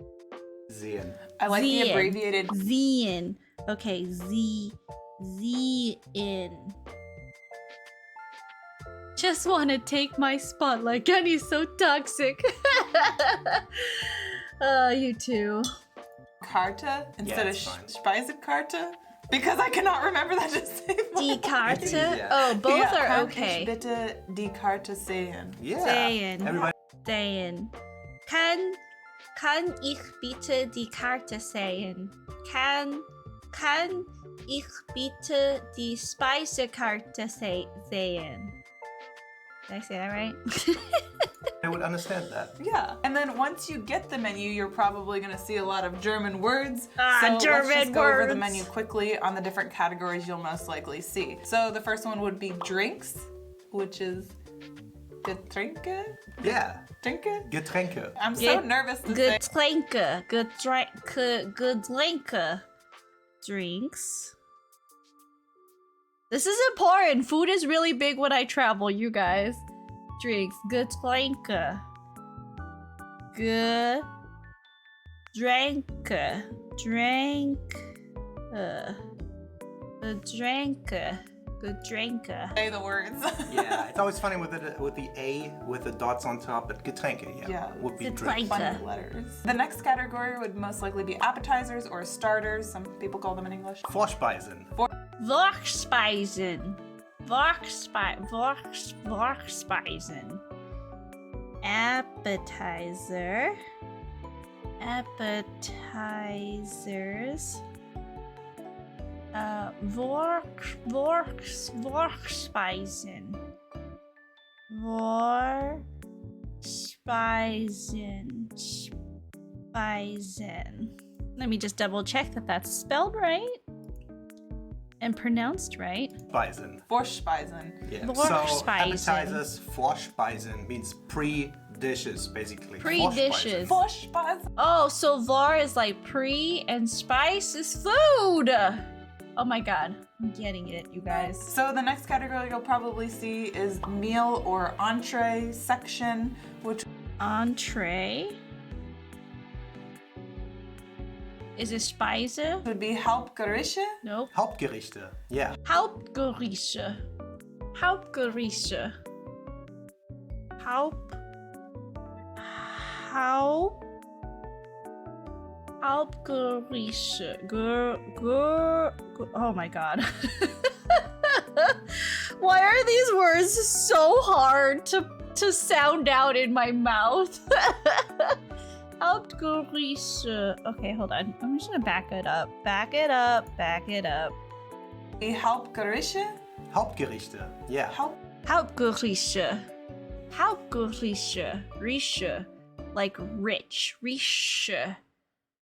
Zian. I like the Zian. abbreviated. Zian. Okay, Z Z in. Just wanna take my spot like Kenny's so toxic. uh you two. Carta instead it's fine. of Speisekarta because I cannot remember that to save. Die Karte? Yeah. Oh, both yeah, are kann Ich okay. bitte die Karte sehen. Yeah. Zian. Everybody Sehen. Kann kann ich bitte die Karte sehen? Kann kann ich bitte die Speisekarte se sehen? Did I say that right? would understand that. Yeah. And then once you get the menu, you're probably going to see a lot of German words. Ah, so let's German just go over the words. menu quickly on the different categories you'll most likely see. So the first one would be drinks, which is Getränke. Yeah. Trinke. Getränke. I'm so Get- nervous to say. Getränke, Getränke, Getränke, drinks. This is important. Food is really big when I travel, you guys. Drinks, Getränke, Getränke, drink, uh, Getränke, Getränke. Say the words. Yeah. It's always funny with the with the A with the dots on top, but Getränke, yeah. Yeah. Would be drink. Getränke. Funny letters. The next category would most likely be appetizers or starters. Some people call them in English. Vorspeisen. Vorkspeisen. Vorkspe Vorks Vorkspeisen. Appetizer. Appetizers. Uh, Vork Vorks Vorkspeisen. Vorkspeisen. Speisen. Let me just double check that that's spelled right and pronounced right. Speisen. Vorspeisen. Yeah. So Vorspeisen. appetizers, Vorspeisen means pre dishes basically. Pre Vorspeisen. dishes. Vorspeisen. Oh, so var is like pre and spice is food. Oh my god, I'm getting it, you guys. So the next category you'll probably see is meal or entree section, which Entree. Is it spice? would be Hauptgerichte. Nope. Hauptgerichte. Yeah. Hauptgerichte. Hauptgerichte. Haupt. Haupt. Hauptgerichte. Ger, ger, ger, oh my god. Why are these words so hard to, to sound out in my mouth? Hauptgerichte. Okay, hold on. I'm just gonna back it up. Back it up. Back it up. Die Hauptgerichte. Hauptgerichte. Yeah. Haupt. Hauptgerichte. Hauptgerichte. Rische. Like rich. Rische.